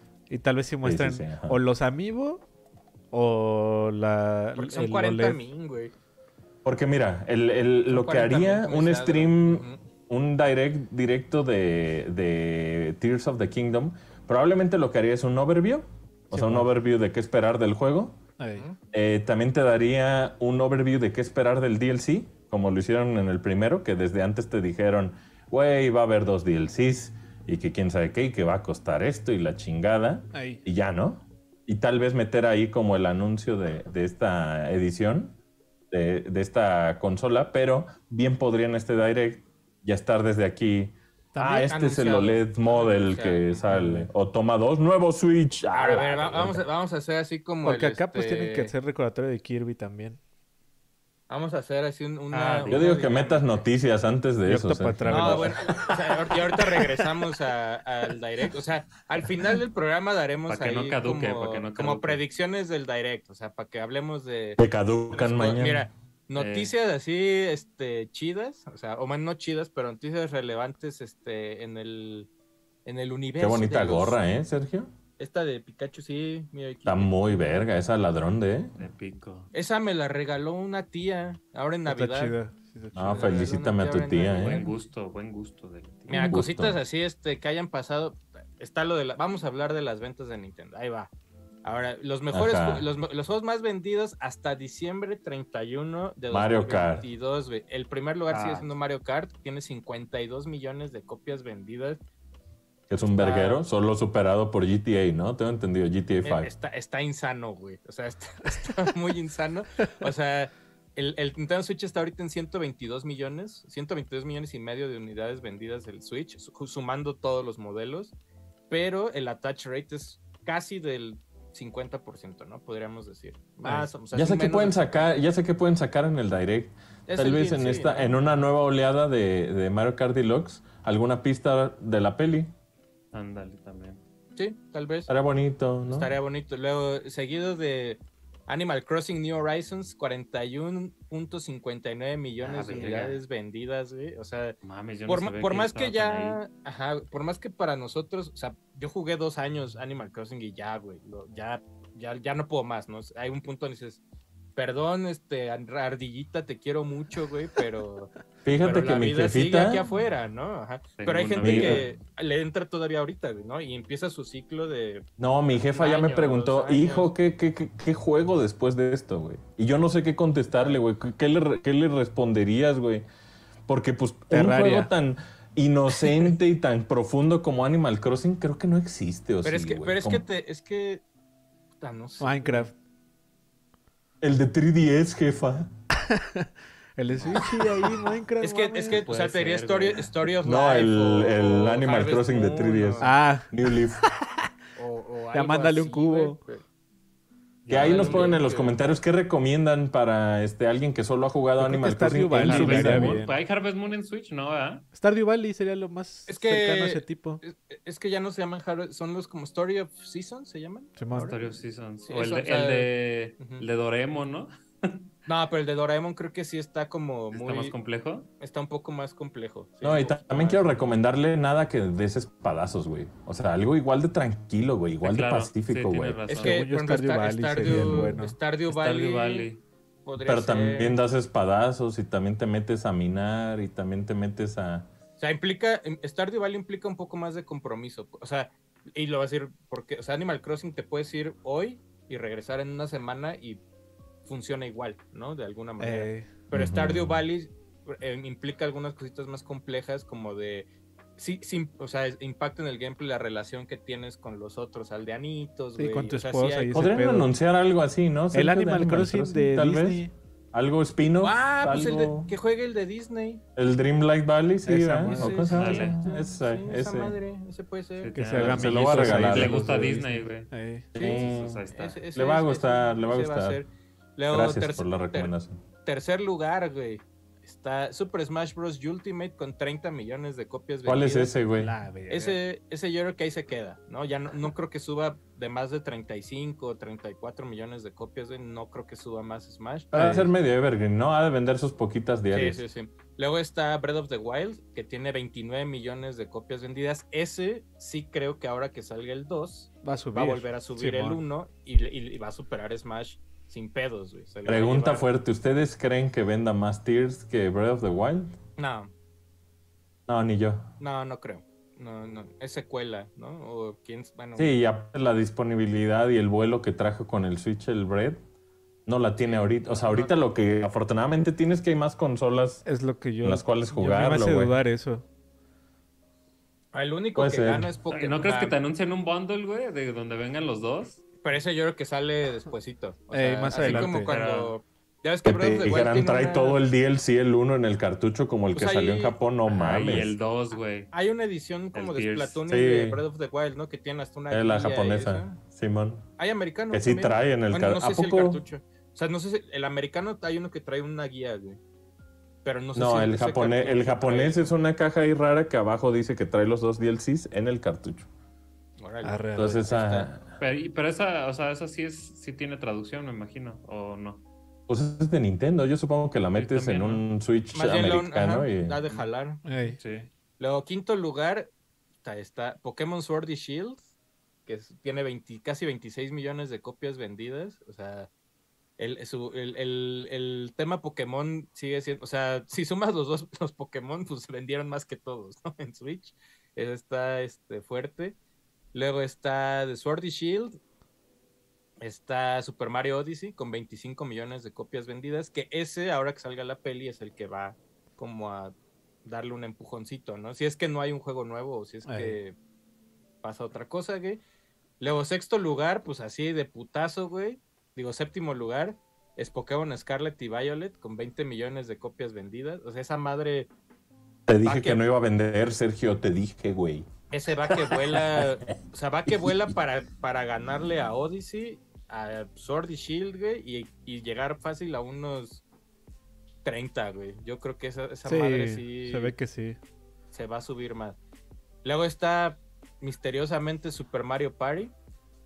Y tal vez si muestran sí, ajá. o los amiibo o la. porque son el 40 OLED. min, güey. Porque mira, el, el- Son lo que 40 haría min un comisadas. stream, Ujú. un direct directo de, de Tears of the Kingdom, probablemente lo que haría es un overview. O Sí, sea, un bueno. overview de qué esperar del juego. Ahí. Eh, también te daría un overview de qué esperar del DLC, como lo hicieron en el primero, que desde antes te dijeron, güey, va a haber dos DLCs y que quién sabe qué y que va a costar esto y la chingada. Ahí. Y ya, ¿no? Y tal vez meter ahí como el anuncio de, de esta edición, de, de esta consola, pero bien podría en este direct ya estar desde aquí. ah, También este es el anunciado. OLED model que Anunciado. sale. O toma dos, nuevo Switch. A Ah, ver, la va- verga. vamos, a, vamos a hacer así como. Porque el, acá pues este, tienen que hacer recordatorio de Kirby también. Vamos a hacer así un- una. Ah, Yo una digo que dinámica. metas noticias antes de Y eso. Octopath Sergio. Traveler. No, bueno, o sea, ahor- y ahorita regresamos a- al direct. O sea, al final del programa daremos Pa' que no ahí caduque, como, pa' que no como caduque. predicciones del direct. O sea, para que hablemos de. Te caducan mañana. pues, Mira, noticias así este chidas, o sea, o más no chidas, pero noticias relevantes este en el en el universo. Qué bonita de los- gorra, ¿eh, Sergio? Esta de Pikachu sí, mira aquí. Está muy verga esa ladrón de... ¿eh? De pico. Esa me la regaló una tía ahora en Está Navidad. chida. sí está Ah, chida. fe- felicítame a tu tía, Buen ¿eh? gusto, buen gusto. De Mira, Un gusto. cositas así este que hayan pasado, está lo de la vamos a hablar de las ventas de Nintendo. Ahí va. Ahora, los mejores Ajá. ju- los, los juegos más vendidos hasta diciembre 31 de Mario Kart. 2022, güey. El primer lugar sigue Ah. siendo Mario Kart, tiene 52 millones de copias vendidas. Que es un verguero, solo superado por GTA, ¿no? Tengo entendido, GTA 5. Eh, Está, está insano, güey. O sea, está, está muy insano. O sea, el, el Nintendo Switch está ahorita en 122 millones, 122 millones y medio de unidades vendidas del Switch, su- sumando todos los modelos. Pero el attach rate es casi del 50%, ¿no? Podríamos decir. Más, o sea, ya sí sé que menos- pueden sacar, ya sé que pueden sacar en el direct. es Tal el vez en DLC, esta, ¿no? en una nueva oleada de, de Mario Kart Deluxe, alguna pista de la peli. Ándale también. Sí, tal vez. Estaría bonito, Ah, ¿no? Estaría bonito. Luego, seguido de Animal Crossing New Horizons, 41.59 millones Ah, de verga. unidades vendidas, güey. O sea, Mames, yo no por, ma- sabía por más que estaba ya, tan ajá, por más que para nosotros, o sea, yo jugué dos años Animal Crossing y ya, güey, lo- ya, ya, ya no puedo más, ¿no? Hay un punto donde dices, Perdón, este, ardillita, te quiero mucho, güey, pero, Fíjate pero que la mi vida sigue jefita. aquí afuera, ¿no? Ajá. Tengo Pero hay una gente vida. que le entra todavía ahorita, güey, ¿no? Y empieza su ciclo de... No, mi jefa ya me Años, preguntó, años. hijo, ¿qué, qué, qué, qué juego después de esto, güey? Y yo no sé qué contestarle, güey. ¿Qué- ¿Qué le, re- qué le responderías, güey? Porque, pues, un Terraria. juego tan inocente y tan profundo como Animal Crossing creo que no existe, o Pero es Pues sí, que, güey. pero es Como- que te, es que... puta, no sé. Minecraft. El de 3DS, jefa. El de Switch y ahí, Minecraft. Ah. Es que, mames. es que, o Puede sea, te diría ser, story, güey. story of No, Life el- o- el o Animal Harvest Crossing de Moon, 3DS. o- Ah, New Leaf. o- o Ya algo mándale un así, cubo. güey. Que ahí nos ponen en los que- comentarios qué recomiendan para este alguien que solo ha jugado Yo creo que Animal está Crossing Stardew en su Valley, vida, estaría Harvest güey. bien. Moon. Hay Harvest Moon en Switch, ¿no? ¿Ah? ¿verdad? Stardew Valley sería lo más Es que- cercano a ese tipo. Es, es que ya no se llaman Harvest, son los como Story of Seasons, ¿se llaman? Simón. Story of Seasons. Sí, o el eso, de, o sea, el de, ujú. el de Doremon, ¿no? No, pero el de Doraemon creo que sí está como muy... Está más complejo. está un poco más complejo. sí, No, un y poquito también más. quiero recomendarle nada que des espadazos, güey. O sea, algo igual de tranquilo, güey. Igual Sí, claro. de Sí, pacífico, tienes güey. razón. Es que, Según por yo, ejemplo, Stardew Star- Valley sería el Stardew- bueno. Stardew Stardew Valley Valley. podría Pero ser- también das espadazos y también te metes a minar y también te metes a... O sea, implica, em, Stardew Valley implica un poco más de compromiso. O sea, y lo vas a ir, porque, o sea, Animal Crossing te puedes ir hoy y regresar en una semana y funciona igual, ¿no? De alguna manera. Eh, Pero Ujú. Stardew Valley eh, implica algunas cositas más complejas como de... Sí, sí, o sea, es- impacta en el gameplay la relación que tienes con los otros aldeanitos, Sí, güey. con tu O sea, esposa hay- y Ese Podrían pedo. anunciar algo así, ¿no? Cerca el de Animal Crossing de tal Disney. Vez. Algo spin-off. Ah, pues el de- algo- que juegue el de Disney. El Dreamlight Valley, sí, Esa ¿verdad? madre. ¿O cómo se llama? Dale. Ese, Sí, ese. Esa madre, ese puede ser. Que Sí, se haga Se lo voy a mellizos ahí regalar. de Le los gusta de Disney, güey. Eh, Sí. Pues ahí está. Ese- ese Le va a es- ese- gustar, le va a ese gustar. ser. Luego, Gracias terc- por la ter- recomendación. tercer lugar, güey. Está Super Smash Bros. Ultimate con 30 millones de copias ¿Cuál es vendidas. ese, güey? la verga. Eh, Ese, ese yo creo que ahí se queda, ¿no? Ya no, no creo que suba de más de 35 o 34 millones de copias, güey. No creo que suba más Smash. Va a ser medio evergreen, ¿no? Ha de vender sus poquitas Sí, diarias. sí, sí. Luego está Breath of the Wild, que tiene 29 millones de copias vendidas. Ese sí creo que ahora que salga el 2, va a subir. va a volver a subir el Simón. 1 y, y- y va a superar Smash sin pedos, güey. Se le va a Pregunta llevar- fuerte, ¿ustedes creen que venda más Tears que Breath of the Wild? No, No, ni yo. no, no creo. No, no. Es secuela, ¿no? O quién, bueno, Sí, y aparte la disponibilidad y el vuelo que trajo con el Switch el Breath, no la tiene ahorita. O sea, ahorita lo que afortunadamente tienes que hay más consolas. Es lo que yo. En las cuales yo- a mí jugarlo, Me hace güey. dudar eso. El único que Puede ser. gana es ¿Y Pokémon. Ah, ¿No crees que te anuncien un bundle, güey? De donde vengan los dos. Pero ese yo creo que sale despuesito. O Ey, sea, más así adelante. como cuando... Ya ves que Que Breath of the te Wild dijeran, tiene trae una- todo el DLC, el 1 en el cartucho como el Pues que ahí- salió en Japón, no Ah, mames. Eh, Y el 2, güey. Hay una edición como El de Tears. Splatoon y Sí. de Breath of the Wild, ¿no? Que tiene hasta una... Eh, la guía y japonesa, eso. Simón. Hay americano Que sí también. trae en el Bueno, no cartucho. sé ¿A si el poco? cartucho. O sea, no sé si... El americano hay uno que trae una guía, güey. Pero no sé si... No, el, ese japonés, cartucho el japonés trae- es una caja ahí rara que abajo dice que trae los dos DLCs en el cartucho. Órale. Arre, arre. Entonces, ah, ahí esa, está. Pero, y- pero esa, o sea, esa sí es, sí tiene traducción, me imagino, o no. Pues es de Nintendo, yo supongo que la metes también, en un Switch Más bien la un- americano ajá, y... la de jalar. Ey, Sí. Luego, quinto lugar, está, está Pokémon Sword y Shield, que es- tiene 20 casi 26 millones de copias vendidas. O sea, el, su- el- el- el tema Pokémon sigue siendo. O sea, si sumas los dos, los Pokémon, pues vendieron más que todos, ¿no? En Switch. Eso está este, fuerte. Luego está The Sword y Shield. Está Super Mario Odyssey con 25 millones de copias vendidas. Que ese, ahora que salga la peli, es el que va como a darle un empujoncito, ¿no? Si es que no hay un juego nuevo o si es que pasa otra cosa, güey. Luego, sexto lugar, pues así de putazo, güey. Digo, séptimo lugar es Pokémon Scarlet y Violet con 20 millones de copias vendidas. O sea, esa madre, Te dije Paque. que no iba a vender, Sergio, te dije, güey. ese va que vuela, o sea, va que vuela para, para ganarle a Odyssey, a Sword y Shield, güey, y, y llegar fácil a unos 30, güey. Yo creo que esa, esa sí, madre sí se ve que sí. se va a subir más. Luego está misteriosamente Super Mario Party,